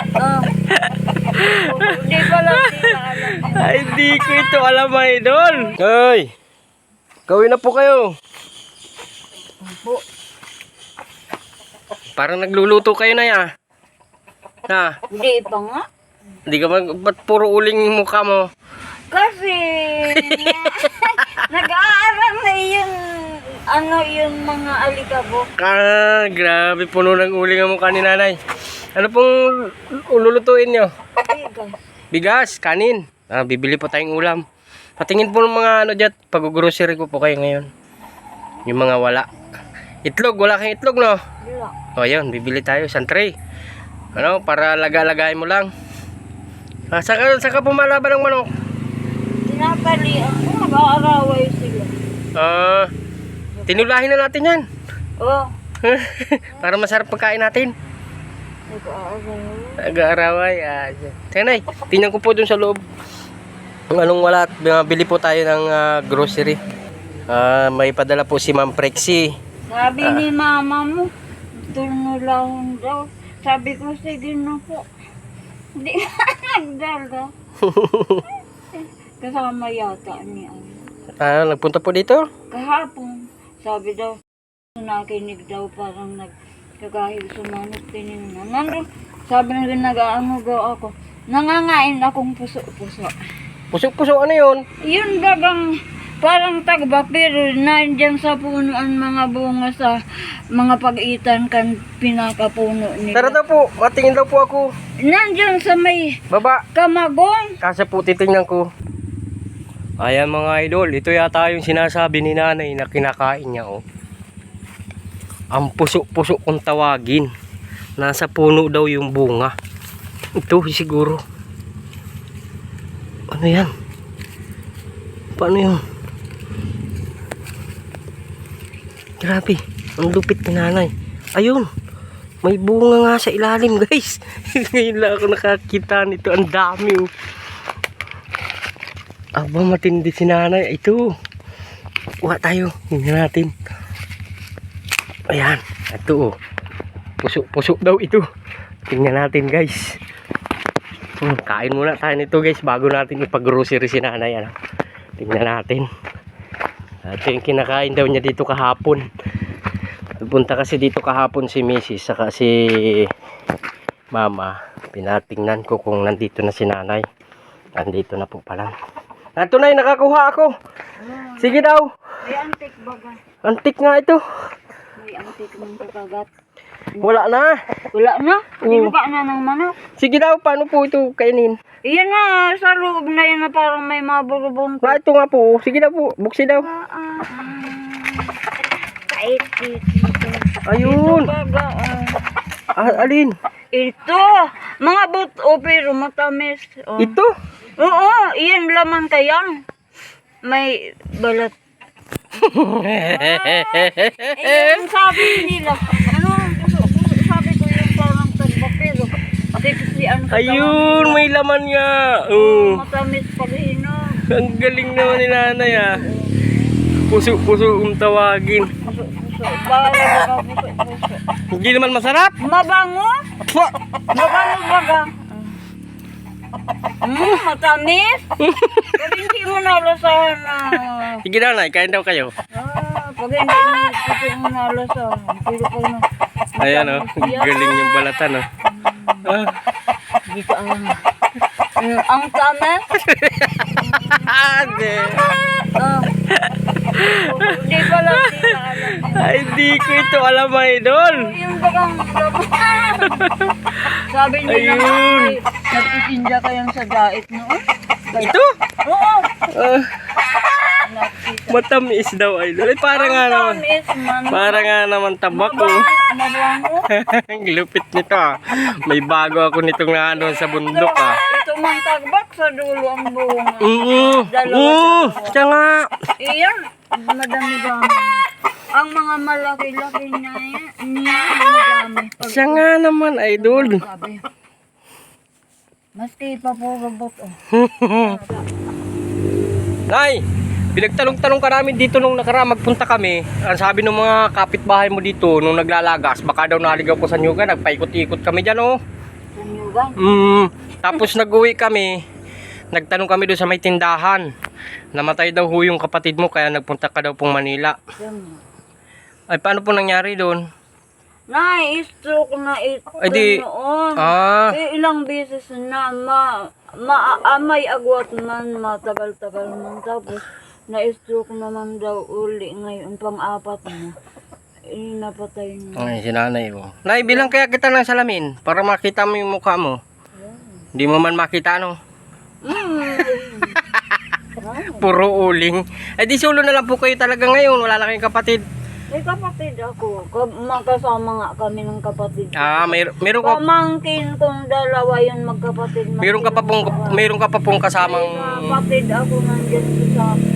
Oh. Hindi ko lang di na alam. Ay, di ko ito alam, idol. Hoy, gawin na po kayo. Parang nagluluto kayo na ya. Ha? Hindi pa nga. Hindi ka mag... Ba't puro uling mukha mo? Kasi nag-aaral na yung ano yung mga alikabok. Ah, grabe. Puno ng uling ang mukha ni nanay. Ano pong ululutuin nyo? Bigas. Bigas, kanin. Ah, bibili po tayong ulam. Patingin po ng mga ano dyan. Pag-grocery ko po kayo ngayon. Yung mga wala. Itlog, wala kang itlog no? Wala. O yun, bibili tayo. Isang tray. Ano, para laga-lagay mo lang. Ah, saka, saka pumalaban ng manok. Tinapalian ko, nag-aaraway sila. Ah, tinulahin na natin yan. Oh, para masarap pagkain natin. nag-aaraway. Nag-aaraway. Ah, Tenay, tingnan ko po dun sa loob. Kung anong wala bili po tayo ng ah, grocery. Ah, may padala po si Ma'am Prexy. Sabi ni mama mo, tunulahon daw. Sabi ko, sige na po. Hindi nagdala. Kasama yata ni ano. Ah, nagpunta po dito? Kahapon, sabi daw, nakinig daw parang nagkakahil sumanot tinignan. Nandun, sabi na nag-aano daw ako. Nangangain akong puso-puso. Pusok-pusok ano yun? Yun bagang parang tagba pero nandiyan sa punuan mga bunga sa mga pag-itan kan pinakapuno Tara nila. daw po, matingin daw po ako. Nandiyan sa may Baba. kamagong. Kasi po titingnan ko. Ayan mga idol, ito yata yung sinasabi ni nanay na kinakain niya oh. Ang puso-puso kung tawagin. Nasa puno daw yung bunga. Ito siguro. Ano yan? Paano yun? Grabe, ang lupit ni nanay. Ayun, may bunga nga sa ilalim guys. Ngayon lang ako nakakita nito. Ang dami oh. Aba, matindi si nanay. Ito. Kuha tayo. Tingnan natin. Ayan. Ito oh. Puso-puso daw ito. Tingnan natin guys. Hmm, kain muna tayo nito guys bago natin ipag-grocery si nanay. Ano? Tingnan natin. Ito yung kinakain daw niya dito kahapon. Pupunta kasi dito kahapon si Mrs. saka si Mama. Pinatingnan ko kung nandito na si nanay. Nandito na po pala. Nato na nakakuha ako. Sige daw. May antik baga. Antik nga ito. May antik ng kakagat. Wala na. Wala na. Oo. Inuka na ng manok. Sige daw, paano po ito kainin? Iyan na, sa loob na yun na parang may maburubong. Na ito nga po. Sige daw po. Buksi daw. Ah, ah, ah. Dito. Ayun. Baga, ah. Ah, alin? Ito, mga buto pero matamis. Oh. Ito. Oo, iyan laman kaya. May balat. Eh, yung sabi nila, ano, sabi ko yung parang tagba pero sexy ang katawan. Ayun, may laman nga. Oh. Matamis pag inom. Ang galing naman ni nanay ah. Puso-puso kung tawagin. Hindi naman masarap. Mabango? Mabango baga? Mm, matamis? Pag hindi mo nalasahan na... Sige daw, nay. Kain daw kayo. Ah, pag hindi mo kasi mo nalasahan. Pero pag na... Ayan oh. Galing yung balatan oh. Ah. Hindi ka alam. Mm, ang tamis? Hindi. Ah. Hindi ko lang di na alam. Ay, di ko ito alam, idol. Yung bagang Sabi nila Ayun. ay nagtitinda kayang sa diet noon. Ito? Oo. Ah, Nakita. matamis daw, idol. Ay, para nga naman. Para nga naman tabak. Mabango. Ang lupit nito ah. May bago ako nitong naano sa bundok ah. Ito mang tagbak sa dulo ang bunga. Oo. Oo. Siya nga. Iyan, madami-dami. Ang mga malaki-laki niya, niya, madami. Pag- Siya nga naman, idol. Maski pa po robot oh. Nay, Pinagtanong-tanong ka namin dito nung nakaraan magpunta kami. Ang sabi ng mga kapitbahay mo dito nung naglalagas, baka daw naligaw ko sa Nyugan, nagpaikot-ikot kami dyan oh. Sa Nyugan. Mm, tapos nag-uwi kami. Nagtanong kami doon sa may tindahan. Namatay daw ho yung kapatid mo kaya nagpunta ka daw pong Manila. Yan. Ay paano po nangyari doon? Na-stroke na ito Ay, di- noon. Ah, Eh, ilang beses na ma, ma amay agwat man matagal-tagal man tapos na-stroke naman daw uli ngayon pang-apat na. Eh, napatay na. ay si nanay mo. Nay, bilang kaya kita ng salamin para makita mo yung mukha mo. Hindi mo man makita no. Puro uling. Ay di solo na lang po kayo talaga ngayon. Wala na kayong kapatid. May kapatid ako. Ka- magkasama nga kami ng kapatid. ko. Ah, may, meron ka Pamangkin kong dalawa yun magkapatid. meron ka pa pong meron ka pa pong kasamang May kapatid ako nandyan sa